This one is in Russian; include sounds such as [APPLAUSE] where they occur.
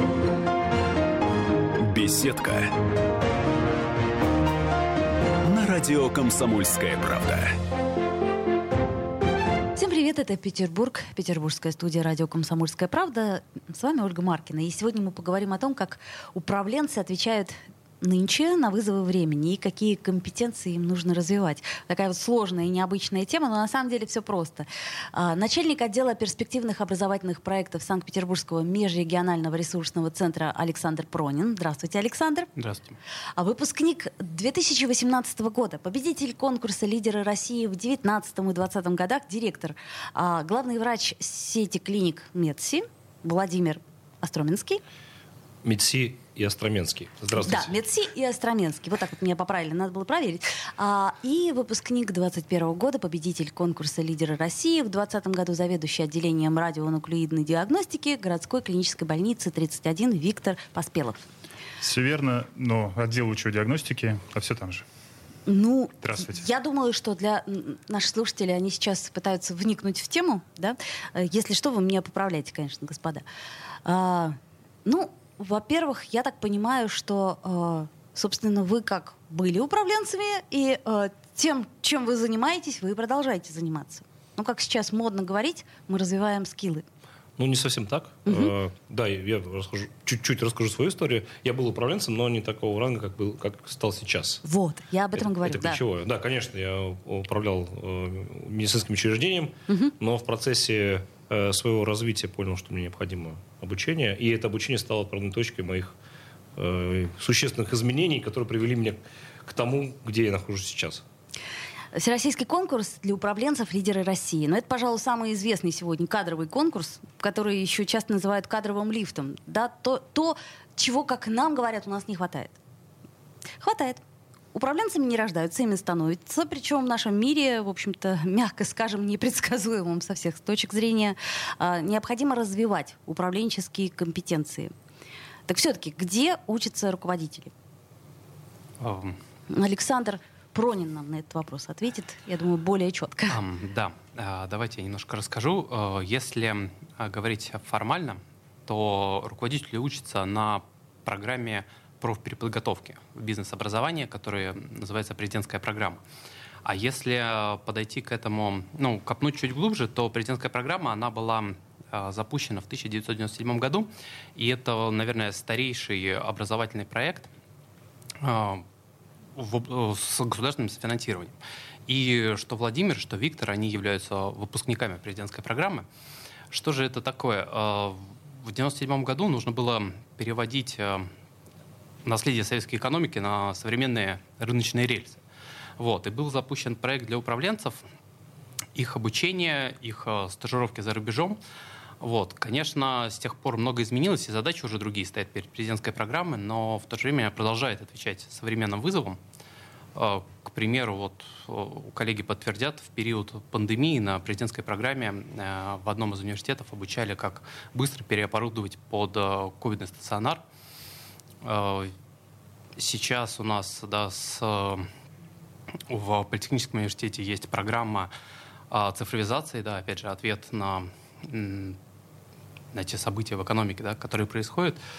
Беседка. На радио «Комсомольская правда». Всем привет, это Петербург, петербургская студия радио «Комсомольская правда». С вами Ольга Маркина. И сегодня мы поговорим о том, как управленцы отвечают нынче на вызовы времени и какие компетенции им нужно развивать. Такая вот сложная и необычная тема, но на самом деле все просто. А, начальник отдела перспективных образовательных проектов Санкт-Петербургского межрегионального ресурсного центра Александр Пронин. Здравствуйте, Александр. Здравствуйте. А выпускник 2018 года, победитель конкурса «Лидеры России» в 2019 и 2020 годах, директор, а, главный врач сети клиник МедСи Владимир Остроменский. МедСи и Остроменский. Здравствуйте. Да, Медси и Остроменский. Вот так вот меня поправили, надо было проверить. А, и выпускник 21 года, победитель конкурса «Лидеры России», в 2020 году заведующий отделением радионуклеидной диагностики городской клинической больницы 31 Виктор Поспелов. Все верно, но отдел учебы диагностики, а все там же. Ну, Здравствуйте. я думаю, что для наших слушателей они сейчас пытаются вникнуть в тему, да. Э, если что, вы меня поправляете, конечно, господа. А, ну, во-первых, я так понимаю, что, э, собственно, вы как были управленцами, и э, тем, чем вы занимаетесь, вы и продолжаете заниматься. Ну, как сейчас модно говорить, мы развиваем скиллы. Ну, не совсем так. Э, да, я расскажу, чуть-чуть расскажу свою историю. Я был управленцем, но не такого ранга, как, был, как стал сейчас. Вот, я об этом это, говорю. Это да. ключевое. Да, конечно, я управлял э, медицинским учреждением, но в процессе э, своего развития понял, что мне необходимо обучение. И это обучение стало отправной точкой моих э, существенных изменений, которые привели меня к тому, где я нахожусь сейчас. Всероссийский конкурс для управленцев «Лидеры России». Но это, пожалуй, самый известный сегодня кадровый конкурс, который еще часто называют кадровым лифтом. Да, то, то, чего, как нам говорят, у нас не хватает. Хватает. Управленцами не рождаются, ими становятся. Причем в нашем мире, в общем-то, [LAUGHS] мягко скажем, непредсказуемым со всех точек зрения, а, необходимо развивать управленческие компетенции. Так все-таки, где учатся руководители? Um, Александр Пронин нам на этот вопрос ответит, я думаю, более четко. um, да, uh, давайте я немножко расскажу. Uh, если uh, говорить формально, то руководители учатся на программе профпереподготовки в бизнес-образовании, которая называется президентская программа. А если подойти к этому, ну, копнуть чуть глубже, то президентская программа, она была запущена в 1997 году, и это, наверное, старейший образовательный проект в, с государственным финансированием. И что Владимир, что Виктор, они являются выпускниками президентской программы. Что же это такое? В 1997 году нужно было переводить наследие советской экономики на современные рыночные рельсы. Вот. И был запущен проект для управленцев, их обучение, их стажировки за рубежом. Вот. Конечно, с тех пор много изменилось, и задачи уже другие стоят перед президентской программой, но в то же время продолжает отвечать современным вызовам. К примеру, вот коллеги подтвердят, в период пандемии на президентской программе в одном из университетов обучали, как быстро переоборудовать под ковидный стационар. Сейчас у нас да, с, в Политехническом университете есть программа цифровизации, да, опять же, ответ на на те события в экономике, да, которые происходят.